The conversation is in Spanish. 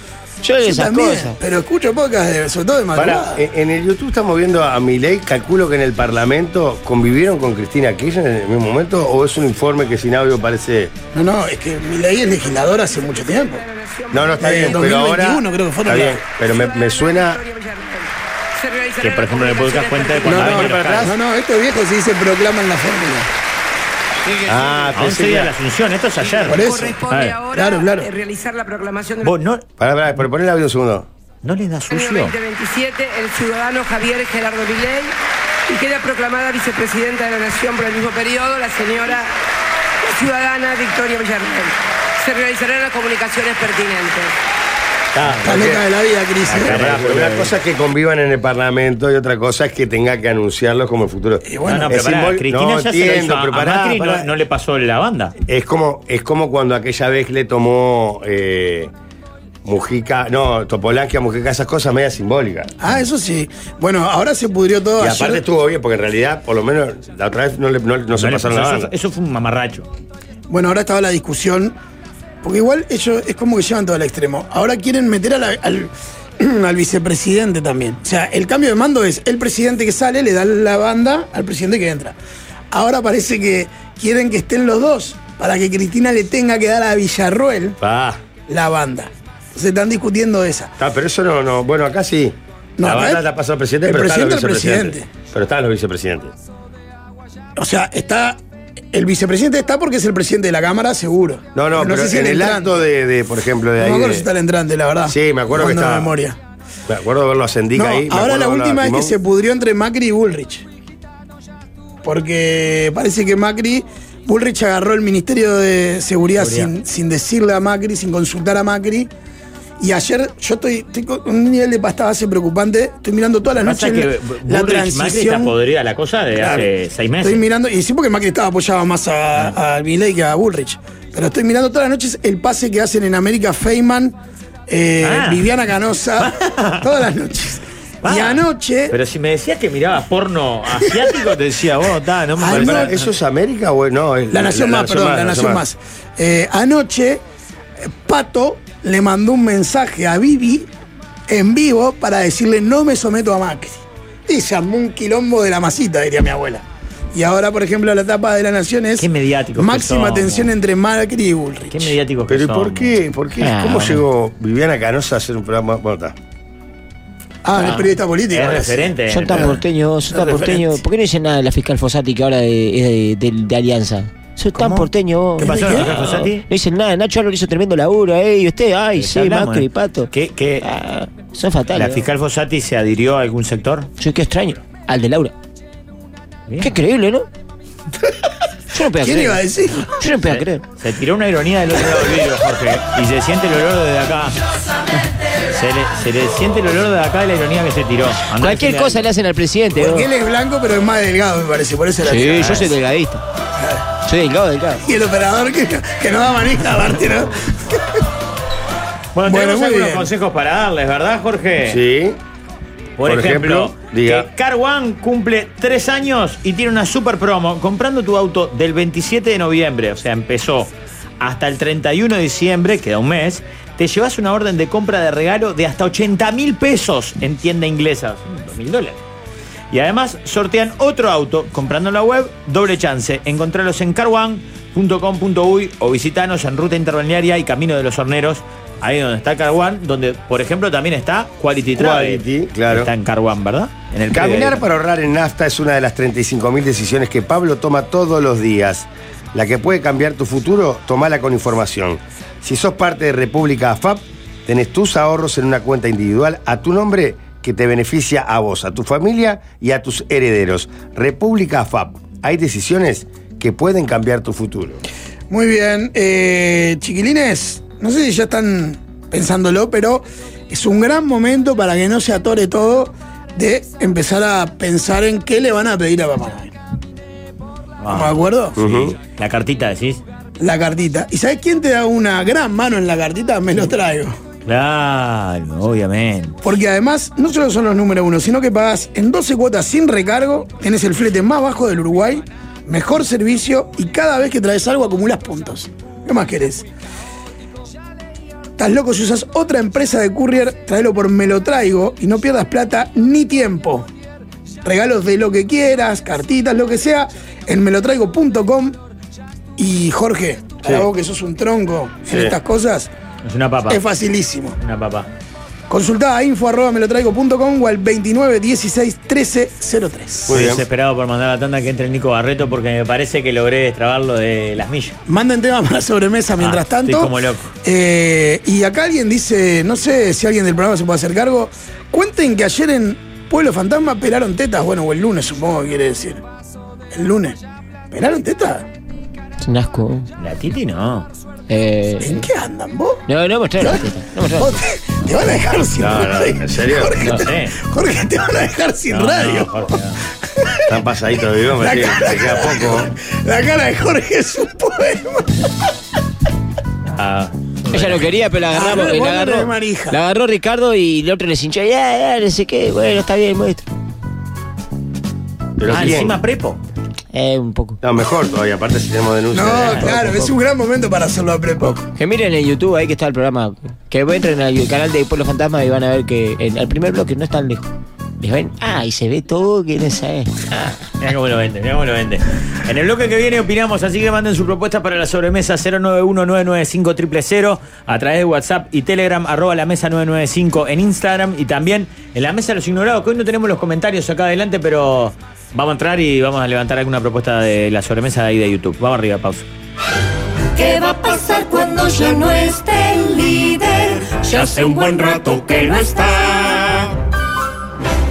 Yo Yo, esas también, cosas. pero escucho podcast, de- sobre todo de madrugada. Pará, eh. en en el YouTube estamos viendo a Milei, calculo que en el Parlamento convivieron con Cristina Kirchner en el mismo momento, o es un informe que sin audio parece. no, no, es que mi ley es legislador hace mucho tiempo. No, no está Eh, bien, pero 2021 ahora. creo que fueron está la- bien, pero me, me suena. Que por ejemplo en el podcast cuenta de No, cuando no, venía no, los caras. no, no, estos viejos sí se proclaman la fórmula. Ah, A 11 pensé. días de que- la Asunción, esto es ayer. Por eso. Corresponde A ver, ahora claro, claro. eh, realizar la proclamación del Vos no, Pará, pará, pero poné el audio un segundo. no le da año sucio. 2027 el ciudadano Javier Gerardo Viley y queda proclamada vicepresidenta de la Nación por el mismo periodo la señora ciudadana Victoria Villarreal. Se realizarán las comunicaciones pertinentes. Está. Está loca de la vida, Cris. ¿eh? Pará, pará, pero una cosa es que convivan en el Parlamento y otra cosa es que tenga que anunciarlos como el futuro. Y No, bueno, no, pero es pará, simbol- Cristina no, ya se lo hizo entiendo, a- pero a pará, Macri, no- pará. no le pasó la banda. Es como, es como cuando aquella vez le tomó eh, Mujica, no, Topolancia, Mujica, esas cosas media simbólicas. Ah, eso sí. Bueno, ahora se pudrió todo. Y ayer. aparte estuvo bien, porque en realidad, por lo menos, la otra vez no, le- no- no se No le pasaron pasó, la eso, banda. eso fue un mamarracho. Bueno, ahora estaba la discusión, porque igual ellos es como que llevan todo al extremo. Ahora quieren meter a la- al, al vicepresidente también. O sea, el cambio de mando es el presidente que sale le da la banda al presidente que entra. Ahora parece que quieren que estén los dos para que Cristina le tenga que dar a Villarruel Ah, la banda. Se están discutiendo esa. está, pero eso no, no. Bueno, acá sí. No, la acá banda es- la pasó al presidente, el pero están los presidente al vicepresidentes. Pero están los vicepresidentes. O sea, está. El vicepresidente está porque es el presidente de la Cámara, seguro. No, no, pero, sé si en el entrante. acto de, de, por ejemplo, de No me ahí. acuerdo de- si está el entrante, la verdad. Sí, me acuerdo que Jugando de estaba. memoria. Me acuerdo de verlo a Sendica No, ahí. me ahora acuerdo la verlo a última es que Timón. se pudrió entre Macri y Bullrich. Porque parece que Macri, Bullrich agarró el Ministerio de Seguridad, Sin, sin decirle a Macri, sin consultar a Macri. Y ayer yo estoy, estoy con un nivel de pasta base preocupante. Estoy mirando todas las Pasa noches que la- Bu- la, Bullrich Macri está transición. podrida la cosa de Claro. hace seis meses. Ah. Estoy mirando, y sí porque Macri estaba apoyado más a, a Milei que a Bullrich. Pero estoy mirando todas las noches el pase que hacen en América Feynman, eh, Ah. Viviana Canosa, todas las noches. Va. Y anoche, Pero si me decías que mirabas porno asiático, te decía, vos, está, no me Ay, Pero parece- pará, ¿Eso es América o es- no? es- la Nación Más, perdón, la Nación Más. Eh, anoche, eh, Pato le mandó un mensaje a Vivi en vivo para decirle no me someto a Macri. Y se armó un quilombo de la masita, diría mi abuela. Y ahora, por ejemplo, la tapa de la Nación es Qué mediáticos que máxima somos. tensión entre Macri y Bullrich. Qué mediáticos que Pero ¿y somos. por qué? ¿Por qué? Ah, ¿Cómo bueno. llegó Viviana Canosa a hacer un programa? Bueno, está. Ah, es periodista político. Es ahora sí. referente. Son tan porteños, son tan porteños. ¿Por qué no dicen nada de la fiscal Fossati que ahora de- es de, de- de Alianza? Son tan porteños. vos. ¿Qué pasó, No, la fiscal Fossati? No dicen nada. Nacho Álvarez hizo tremendo laburo. eh, y usted, ay, Ya sí, hablamos, Macri, eh. Pato. ¿Qué- qué- Ah, son fatales. ¿La fiscal Fossati se adhirió a algún sector? Yo, qué extraño. Al de Laura. Bien. Qué increíble, ¿no? Yo no podía ¿Quién creer. iba a decir? Yo no podía creer. Se tiró una ironía del otro lado del vidrio, Jorge. Y se siente el olor desde acá. Se le, se le siente el olor de acá de la ironía que se tiró. Andá, Cualquier decirle cosa a- le hacen al presidente. vos. Porque él es blanco, pero es más delgado, me parece. Por eso era Sí, así. yo soy delgadista. Soy delgado, delgado. Y el operador que, que no da manija, aparte, ¿no? Bueno, Bueno, tenemos muy algunos bien. consejos para darles, ¿verdad, Jorge? Sí. Por, Por ejemplo, ejemplo, diga. que Car One cumple tres años y tiene una super promo comprando tu auto del 27 de noviembre, o sea, empezó hasta el 31 de diciembre, queda un mes, te llevas una orden de compra de regalo de hasta 80 mil pesos en tienda inglesa, dos mil dólares. Y además sortean otro auto comprando en la web, doble chance. Encontralos en carwan.com.uy o visitanos en ruta interbalnearia y camino de los horneros, ahí donde está Carwan, donde por ejemplo también está Quality Travel. Quality, claro. Está en Carwan, ¿verdad? En el Caminar predio. para ahorrar en nafta es una de las 35.000 decisiones que Pablo toma todos los días. La que puede cambiar tu futuro, tomala con información. Si sos parte de República AFAP, tenés tus ahorros en una cuenta individual a tu nombre que te beneficia a vos, a tu familia y a tus herederos. República AFAP, hay decisiones que pueden cambiar tu futuro. Muy bien. eh, chiquilines, no sé si ya están pensándolo, pero es un gran momento para que no se atore todo de empezar a pensar en qué le van a pedir a Papá Noel. ¿Estamos de acuerdo? Ujú. La cartita decís. La cartita. ¿Y sabes quién te da una gran mano en la cartita? Me lo traigo. Claro, obviamente. Porque además, no solo son los número uno, sino que pagas en 12 cuotas sin recargo, tenés el flete más bajo del Uruguay, mejor servicio y cada vez que traes algo acumulas puntos. ¿Qué más querés? Estás loco si usas otra empresa de courier, tráelo por Me lo traigo y no pierdas plata ni tiempo. Regalos de lo que quieras, cartitas, lo que sea, en melotraigo.com. Y Jorge, para Sí. vos que sos un tronco Sí. en estas cosas, Es una papa. es facilísimo. Una papa. Consultá a info arroba melotraigo.com o al 29 16 13 03. Muy Estoy bien. desesperado por mandar la tanda que entre el Nico Barreto porque me parece que logré destrabarlo de las millas. Manden temas para sobremesa mientras Ah, estoy tanto. como loco. Eh, y acá alguien dice, no sé si alguien del programa se puede hacer cargo. Cuenten que ayer en Pueblo Fantasma pelaron tetas. Bueno, o el lunes supongo que quiere decir. El lunes. ¿Pelaron tetas? Es un asco. La Titi no. Eh, ¿En qué andan vos? no, no mostraron la teta. No mostraron. Vos te, te van a dejar sin No, no, radio. ¿en serio? Jorge, No te, sé. Jorge, te van a dejar sin No, no, radio. Jorge, no. Están pasaditos Pues de vivo, me La queda cara- me queda poco. La cara de Jorge es un poema. Ah, Ella no quería, pero la Ah, no, agarramos. eh, vos no la, agarró, tenés manija. la agarró Ricardo y el otro le hinchó. Ya, ya, no sé qué. Bueno, está bien, muestra. Pero ah, ¿quién? encima prepo. Eh, un poco. No, mejor todavía, aparte si tenemos denuncias. No, claro, es un gran momento para hacerlo a prepoco. Que miren en YouTube, ahí que está el programa. Que entren al canal de Pueblo Fantasma y van a ver que en el primer bloque no es tan lejos. ¿Les ven? Ah, y se ve todo que no sabes. Mirá cómo lo vende, mirá cómo lo vende. En el bloque que viene opinamos, así que manden su propuesta para la sobremesa 091995000 a través de WhatsApp y Telegram, arroba la mesa 995 en Instagram y también en la mesa de los ignorados, que hoy no tenemos los comentarios acá adelante, pero Vamos a entrar y vamos a levantar alguna propuesta de la sobremesa de ahí de YouTube. Vamos arriba, pausa. ¿Qué va a pasar cuando ya no esté el líder? Ya hace un buen rato que no está.